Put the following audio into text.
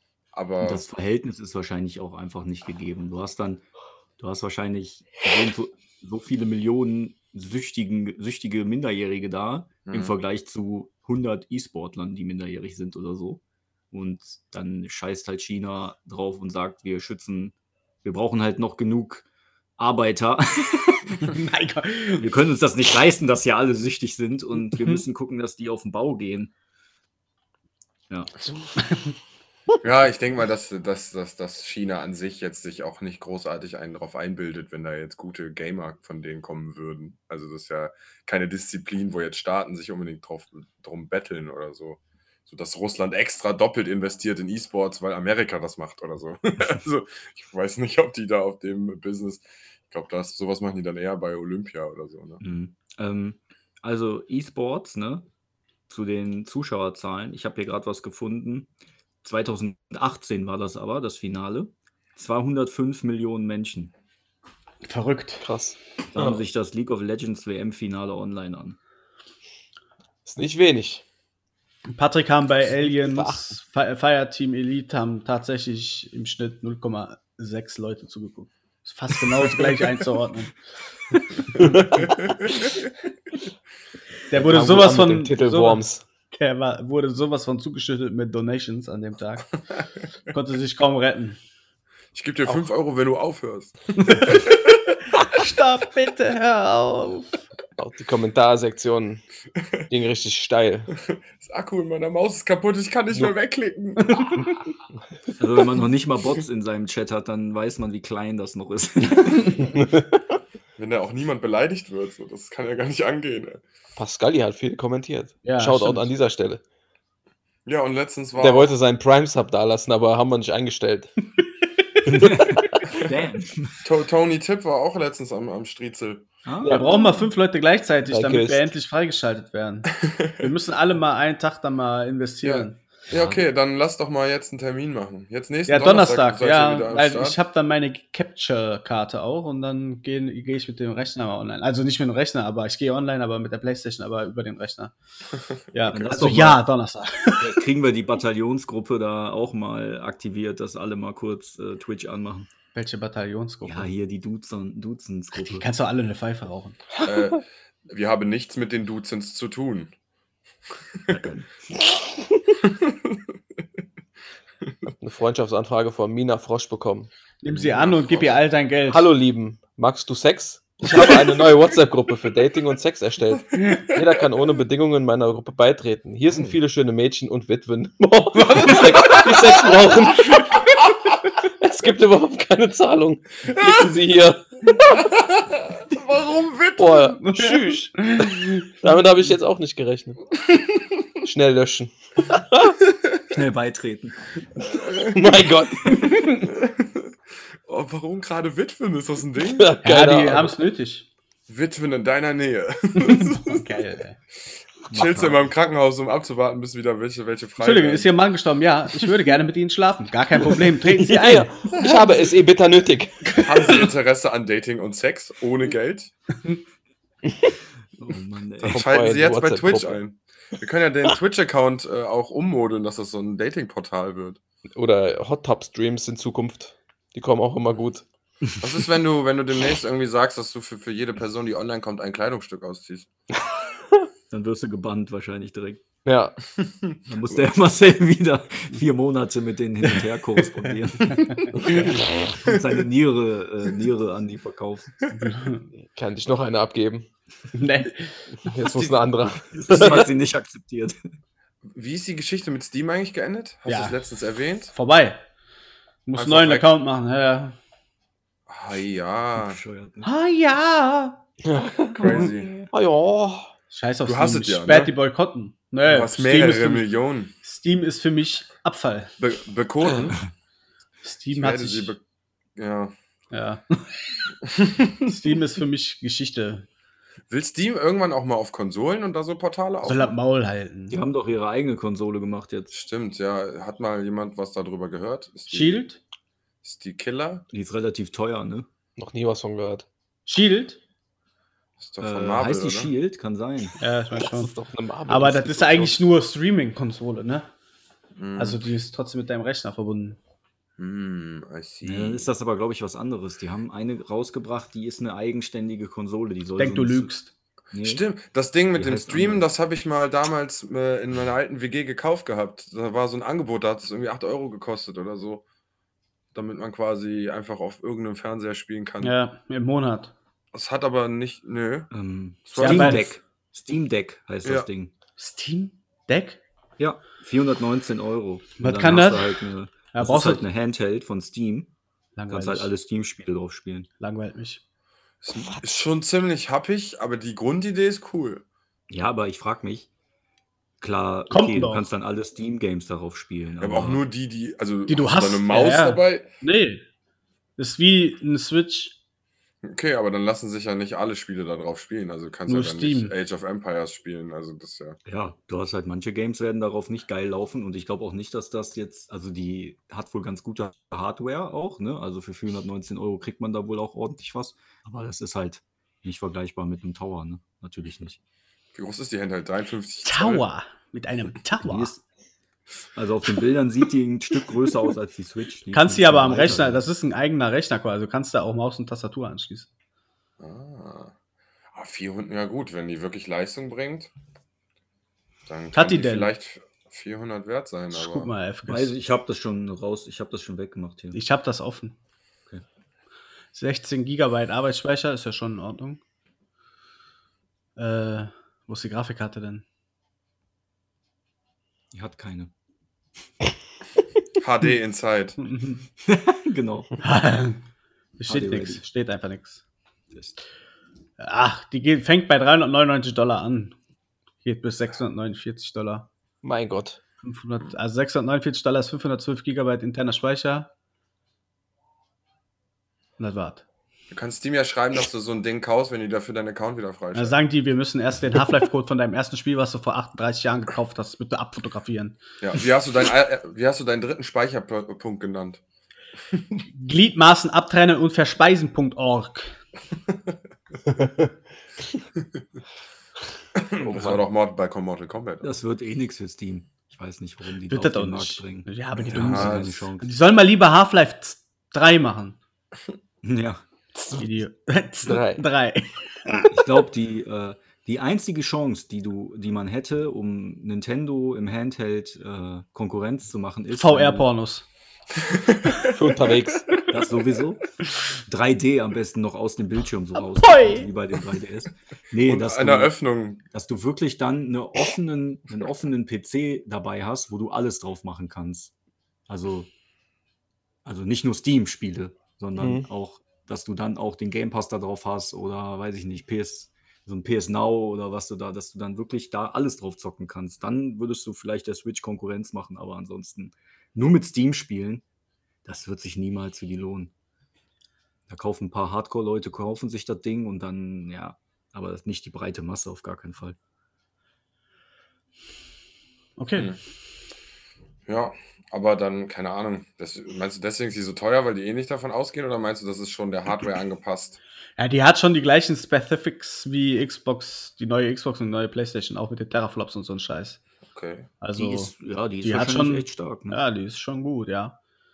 aber Und das Verhältnis ist wahrscheinlich auch einfach nicht gegeben. Du hast dann, du hast wahrscheinlich so, so viele Millionen süchtigen, süchtige Minderjährige da im Mhm. Vergleich zu 100 E-Sportlern, die minderjährig sind oder so. Und dann scheißt halt China drauf und sagt, wir schützen, wir brauchen halt noch genug Arbeiter. Mein Gott. wir können uns das nicht leisten, dass hier alle süchtig sind und wir müssen gucken, dass die auf den Bau gehen. Ja, ich denke mal, dass, dass, dass, dass China an sich jetzt sich auch nicht großartig einen drauf einbildet, wenn da jetzt gute Gamer von denen kommen würden. Also das ist ja keine Disziplin, wo jetzt Staaten sich unbedingt drauf, drum betteln oder so. So dass Russland extra doppelt investiert in E-Sports, weil Amerika das macht oder so. also ich weiß nicht, ob die da auf dem Business, ich glaube, das sowas machen die dann eher bei Olympia oder so. Ne? Mhm. Ähm, also E-Sports, ne? Zu den Zuschauerzahlen. Ich habe hier gerade was gefunden. 2018 war das aber, das Finale. 205 Millionen Menschen. Verrückt. Krass. Sahen Ja. sich das League of Legends WM-Finale online an. Ist nicht wenig. Patrick haben bei Verachten. Aliens Fi- Fireteam Elite haben tatsächlich im Schnitt 0,6 Leute zugeguckt. Ist fast genau das gleiche einzuordnen. Der wurde Kam gut sowas an mit von dem Titel so- Worms. Der war, wurde sowas von zugeschüttet mit Donations an dem Tag. Konnte sich kaum retten. Ich gebe dir 5 Euro, wenn du aufhörst. Stopp, bitte, hör auf. Auch die Kommentarsektion ging richtig steil. Das Akku in meiner Maus ist kaputt, ich kann nicht mehr wegklicken. Also wenn man noch nicht mal Bots in seinem Chat hat, dann weiß man, wie klein das noch ist. Wenn da auch niemand beleidigt wird, so, das kann ja gar nicht angehen. Ey. Pascali hat viel kommentiert. Ja, Shoutout stimmt. an dieser Stelle. Ja, und letztens war. Der wollte seinen Prime-Sub da lassen, aber haben wir nicht eingestellt. Damn. To Tony Tipp war auch letztens am, am Striezel. Ah, Wir brauchen mal fünf Leute gleichzeitig, Danke, damit wir ist- endlich freigeschaltet werden. Wir müssen alle mal einen Tag dann mal investieren. Ja, okay, dann lass doch mal jetzt einen Termin machen. Jetzt nächsten Ja, Donnerstag, seid ihr wieder ja. Also am Weil Start. ich habe dann meine Capture-Karte auch und dann gehe geh ich mit dem Rechner mal online. Also nicht mit dem Rechner, aber ich gehe online, aber mit der Playstation, aber über den Rechner. Ja, Dann lass also doch mal- ja, Donnerstag. Vielleicht kriegen wir die Bataillonsgruppe da auch mal aktiviert, dass alle mal kurz äh, Twitch anmachen. Welche Bataillonsgruppe? Ja, hier die Duzen, Die Duzensgruppe. kannst du alle eine Pfeife rauchen. äh, wir haben nichts mit den Duzens zu tun. Eine Freundschaftsanfrage von Mina Frosch bekommen. Nimm sie an und gib ihr all dein Geld. Hallo Lieben, magst du Sex? Ich habe eine neue WhatsApp-Gruppe für Dating und Sex erstellt. Jeder kann ohne Bedingungen meiner Gruppe beitreten. Hier Hm. sind viele schöne Mädchen und Witwen, die Sex, die Sex brauchen. Es gibt überhaupt keine Zahlung. Klicken Sie hier. Warum wird Boah, tschüss. Damit habe ich jetzt auch nicht gerechnet. Schnell löschen. Schnell beitreten. Mein Gott. oh, Warum gerade Witwen? Ist das ein Ding? Ja, die Keine Ahnung. haben es nötig. Witwen in deiner Nähe. Geil, ey. Chillst du immer im Krankenhaus, um abzuwarten, bis wieder welche, welche frei Entschuldigung, werden. ist Ihr Mann gestorben? Ja, ich würde gerne mit Ihnen schlafen. Gar kein Problem, treten Sie Ja, ein. ja. Ich habe es eh bitter nötig. Haben Sie Interesse an Dating und Sex ohne Geld? Oh Mann, ey. Kommt Schalten vorher Sie in die jetzt bei Twitch WhatsApp-Gruppe. ein. Wir können ja den Twitch-Account äh, auch ummodeln, dass das so ein Dating-Portal wird. Oder Hot Tub Streams in Zukunft. Die kommen auch immer gut. Was ist, wenn du, wenn du demnächst irgendwie sagst, dass du für, für jede Person, die online kommt, ein Kleidungsstück ausziehst? Dann wirst du gebannt wahrscheinlich direkt. Ja, Dann muss der Marcel wieder vier Monate mit denen hin und her korrespondieren. und seine Niere, äh, Niere an die verkaufen. kann dich noch eine abgeben. Nee. Jetzt muss eine andere. Das hat sie nicht akzeptiert. Wie ist die Geschichte mit Steam eigentlich geendet? Hast Ja. du es letztens erwähnt? Vorbei. Muss einen Einfach neuen weg. Account machen. Ja, ja. Ah ja, Bescheuert, ne? Ah ja. crazy. Ah ja. Scheiß auf Du Steam. hast es Ich ja, sperrt ne? die Boykotten. Du Nee, hast Äh, Steam ist, für mehrere mich, Millionen Steam ist für mich Abfall. be bekoten. Ich Steam hat werde sich. be ja. Ja. Steam ist für mich Geschichte. Will Steam irgendwann auch mal auf Konsolen und da so Portale Soll das auf? Maul halten. Die haben doch ihre eigene Konsole gemacht jetzt. Stimmt, ja. Hat mal jemand was darüber gehört? Ist die- Shield? Ist die Killer? Die ist relativ teuer, ne? Noch nie was von gehört. Shield? Ist Äh, doch von Marvel, heißt die oder? Shield? Kann sein. Ja, ich meine schon. doch eine Marvel. Aber das ist eigentlich nur Streaming-Konsole, ne? Mm. Also die ist trotzdem mit deinem Rechner verbunden. Mm, I see. Ja, dann ist das aber, glaube ich, was anderes. Die haben eine rausgebracht, die ist eine eigenständige Konsole. Die soll Denk, so du ein- lügst. Nee. Stimmt, das Ding mit Wie dem heißt Streamen, andere? das habe ich mal damals äh, in meiner alten WG gekauft gehabt. Da war so ein Angebot, da hat es irgendwie 8 Euro gekostet oder so. Damit man quasi einfach auf irgendeinem Fernseher spielen kann. Ja, im Monat. Das hat aber nicht. Nö. Ähm, Ja, Steam weil- Deck. Steam Deck heißt Ja. das Ding. Steam Deck? Ja, 419 Euro. Und Was dann kann hast das? du Halt eine, Ja, das ist brauchst halt du- eine Handheld von Steam. Du Langweilt kannst halt mich. alle Steam-Spiele drauf spielen. Langweilt mich. Ist, ist schon ziemlich happig, aber die Grundidee ist cool. Ja, aber ich frage mich, klar, Kommt okay, du noch. kannst dann alle Steam-Games darauf spielen. Aber auch nur die, die, also Die du hast hast, eine Maus ja, ja. dabei. Nee. Ist wie ein Switch. Okay, aber dann lassen sich ja nicht alle Spiele da drauf spielen. Also du kannst Nur ja dann Steam. nicht Age of Empires spielen. Also das ist ja. Ja, du hast halt manche Games werden darauf nicht geil laufen und ich glaube auch nicht, dass das jetzt, also die hat wohl ganz gute Hardware auch, ne? Also für 419 Euro kriegt man da wohl auch ordentlich was, aber das ist halt nicht vergleichbar mit einem Tower, ne? Natürlich nicht. Wie groß ist die Handheld? 53 Zoll? Tower. Mit einem Die Tower. ist, also auf den Bildern sieht die ein Stück größer aus als die Switch. Die Kannst ist die ein aber am bisschen Rechner, breiter. das ist ein eigener Rechner quasi. Du kannst da auch Maus und Tastatur anschließen. Ah. Ah, 400, ja gut, wenn die wirklich Leistung bringt, dann Hat die denn? vielleicht 400 wert sein. Ich Aber guck mal, Weiß, FGS. ich habe das schon raus, ich habe das schon weggemacht hier. Ich habe das offen. Okay. 16 GB Arbeitsspeicher ist ja schon in Ordnung. Äh, wo ist die Grafikkarte denn? Die hat keine. HD Inside. genau. Es steht HD nichts, ready. steht einfach nichts. Ach, die geht, fängt bei 399 Dollar an. Geht bis 649 Dollar. Mein Gott. 500, also 649 Dollar ist 512 Gigabyte interner Speicher. Und das war's. Du kannst Steam ja schreiben, dass du so ein Ding kaufst, wenn die dafür deinen Account wieder Dann freischalten. Äh, sagen die, wir müssen erst den Half-Life-Code von deinem ersten Spiel, was du vor 38 Jahren gekauft hast, bitte abfotografieren. Ja, wie, hast du dein, äh, wie hast du deinen dritten Speicherpunkt genannt? Gliedmaßen abtrennen und verspeisen.org. Das Oh, war doch Mord bei Mortal Kombat. oder? Das wird eh nichts für Steam. Ich weiß nicht, warum die Wird da das auch den nicht. bringen. Ja, aber die Die Ja, haben Dummen da sind- halt keine das- Chance. Die sollen mal lieber Half-Life 3 machen. Ja. Idiot. Drei. Drei. Ich glaube, die, äh, die einzige Chance, die, du, die man hätte, um Nintendo im Handheld äh, Konkurrenz zu machen, ist, VR-Pornos. Für unterwegs. wenn du das sowieso 3D am besten noch aus dem Bildschirm so raus, Poi! wie bei den 3DS. Nee, Und dass einer du, Öffnung. dass du wirklich dann eine offenen, einen offenen PC dabei hast, wo du alles drauf machen kannst. Also, also nicht nur Steam-Spiele, sondern Mhm. auch, dass du dann auch den Game Pass da drauf hast oder weiß ich nicht, PS, so ein PS Now oder was du da, dass du dann wirklich da alles drauf zocken kannst. Dann würdest du vielleicht der Switch Konkurrenz machen, aber ansonsten nur mit Steam spielen, das wird sich niemals für die lohnen. Da kaufen ein paar Hardcore-Leute, kaufen sich das Ding und dann, ja, aber das ist nicht die breite Masse auf gar keinen Fall. Okay. Hm. Ja, aber dann, keine Ahnung. Das, meinst du, deswegen ist sie so teuer, weil die eh nicht davon ausgehen? Oder meinst du, das ist schon der Hardware angepasst? Ja, die hat schon die gleichen Specifics wie Xbox, die neue Xbox und die neue Playstation, auch mit den Teraflops und so ein Scheiß. Okay. Also, die ist, ja, die ist die hat wahrscheinlich schon- echt stark. Ne? ja, die ist schon gut, ja.